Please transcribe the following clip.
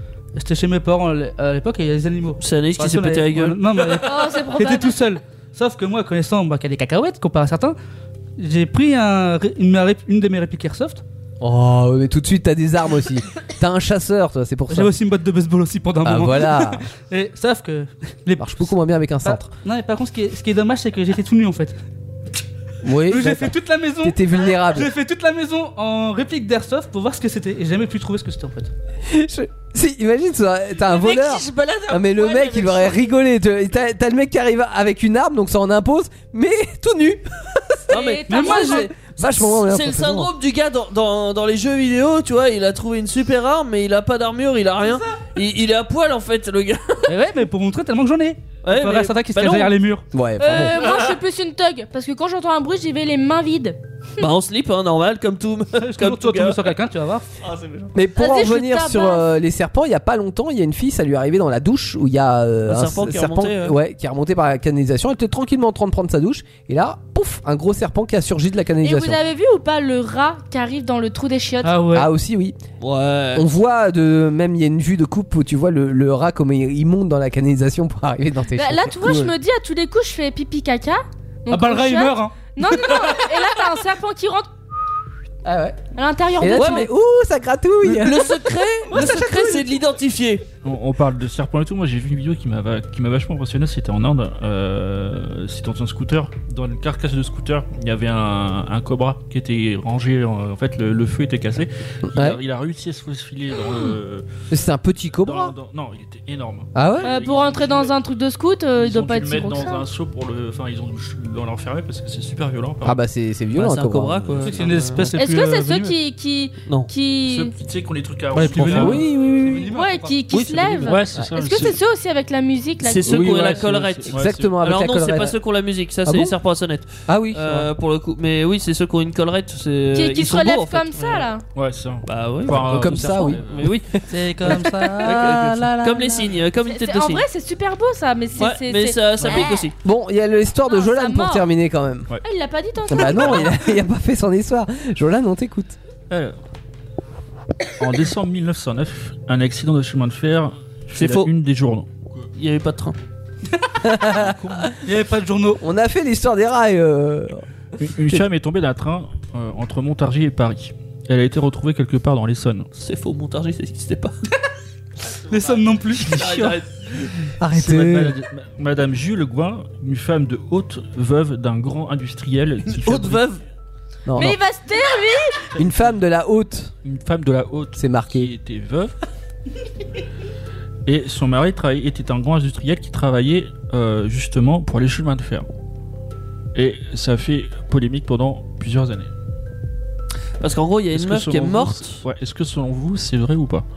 Et J'étais chez mes parents à l'é- à l'époque et il y a des animaux. C'est Anaïs qui s'est Enfin, pété la on avait- gueule. Non, mais Oh, c'est probable. j'étais tout seul. Sauf que moi, connaissant bah, qu'il y a des cacahuètes comparé à certains, j'ai pris un ré- une, ma- une de mes répliques airsoft. Oh, mais tout de suite, t'as des armes aussi. t'as un chasseur, toi, c'est pour ça. J'avais aussi une botte de baseball aussi pendant un Ah, moment. voilà. et sauf que. Les... Marche beaucoup moins bien avec un centre. Non, mais par contre, ce qui est, ce qui est dommage, c'est que j'étais tout nu en fait. Oui. Donc, j'ai bah, fait toute la maison. T'étais vulnérable. J'ai fait toute la maison en réplique d'airsoft pour voir ce que c'était et j'ai jamais pu trouver ce que c'était en fait. Je- Si, imagine, t'as t'as un Le mec voleur. qui se balade Ah, mais le mec, il aurait rigolé. Tu- T'as t'as le mec qui arrive avec une arme, donc ça en impose, mais tout nu. Non, mais, Mais moi, j'ai- vachement bien, C'est le professeur. syndrome du gars dans, dans, dans les jeux vidéo, tu vois. Il a trouvé une super arme, mais il a pas d'armure, il a rien. Il, il est à poil en fait, le gars. ouais, mais pour montrer tellement que j'en ai. Ouais, bah Faudrait certains qui se cachent derrière les murs. Ouais, enfin, Euh, moi, je suis plus une thug parce que quand j'entends un bruit, j'y vais les mains vides. bon. Bah, on slip, hein, normal, comme tout. comme tout gars. sur quelqu'un, tu vas voir. Ah, Mais pour Vas-y, en je le revenir tabasse. sur euh, les serpents, il y a pas longtemps, il y a une fille, ça lui est arrivé dans la douche où il y a euh, Un serpent s- qui est remonté, ouais. ouais, qui est remonté par la canalisation. Elle était tranquillement en train de prendre sa douche et là, pouf, un gros serpent qui a surgi de la Et canalisation. vous avez vu ou pas le rat qui arrive dans le trou des chiottes Ah aussi oui. Ouais. On voit de même il y a une vue de coupe où tu vois le, le rat comme il, il monte dans la canalisation pour arriver dans tes Là, chiottes. Bah, là, tu vois, je me dis à tous les coups, je fais pipi caca. Ah bah, le rat, il meurt meurt, hein. Non, non, non. Et là, t'as un serpent qui rentre Ah ouais. à l'intérieur. Et là de tu toi. mets ouh ça gratouille. Le secret, le secret c'est de l'identifier. On, on parle de serpent et tout. Moi, j'ai vu une vidéo qui m'a va- qui m'a vachement impressionné. C'était en Inde. Euh, C'était dans un scooter, dans une carcasse de scooter. Il y avait un, un cobra qui était rangé. En, en fait, le, le feu était cassé. Il, a, il a réussi à se faufiler dans le. C'est un petit cobra. dans- non, il était énorme. Ah ouais. Euh, pour rentrer dans un truc de scout, euh, il Ils doit ont dû pas le être si mettre gros que dans ça. un seau pour le. Enfin, ils ont dû le- l'enfermer parce que c'est super violent. Ah bah c'est c'est violent Bah, c'est un un cobra. cobra, quoi. C'est une espèce Est-ce que c'est ceux qui qui Non. qui Ceux qui, tu sais, qui ont les trucs à Ouais, les hein. plus enfermer. venimeux. Oui, ouais qui, qui Oui, se c'est lèvent débile. Ouais, c'est ça, Est-ce que c'est- c'est ceux aussi avec la musique là C'est ceux qui- qui ont ouais, la c'est- collerette. c'est- ouais, Exactement, avec Alors la non, c'est collerette. pas ceux qui ont la musique, ça Ah c'est bon les serpents à sonnette. Ah oui. Euh, pour le coup, mais oui, c'est ceux qui ont une collerette, c'est qui, qui ils se sont relèvent beaux, en fait. comme ça là Ouais, ça. Bah oui, Enfin, comme ça, oui. Mais oui. C'est comme ça. comme les signes, comme une tête C'est- de En signe. vrai, c'est super beau ça, mais c'est Ouais, c'est- mais c'est- Ah, ça, ça pique aussi. Bon, il y a l'histoire de ça Jolan pour mord. terminer quand même. Ah, il l'a pas dit tant que Bah non, il a, il a pas fait son histoire. Jolan, on t'écoute. Alors, en décembre 1909, un accident de chemin de fer fait C'est la faux. une des journaux. Il y avait pas de train. Il n'y avait pas de journaux. On a fait l'histoire des rails. euh. Une, une femme est tombée d'un train euh, entre Montargis et Paris. Elle a été retrouvée quelque part dans l'Essonne. C'est faux, Montargis, ça n'existait pas. Les sommes non plus. C'est ma- ma- ma- Madame Jules Gouin, une femme de haute veuve d'un grand industriel. Haute veuve Non, Mais non. il va se taire lui Une femme de la haute. Une femme de la haute. C'est marqué. Qui était veuve. et son mari travaillait- était un grand industriel qui travaillait euh, justement pour les chemins de fer. Et ça a fait polémique pendant plusieurs années. Parce qu'en gros, il y a Est-ce une que meuf qui est selon vous, morte. c'est- ouais, Est-ce que selon vous, c'est vrai ou pas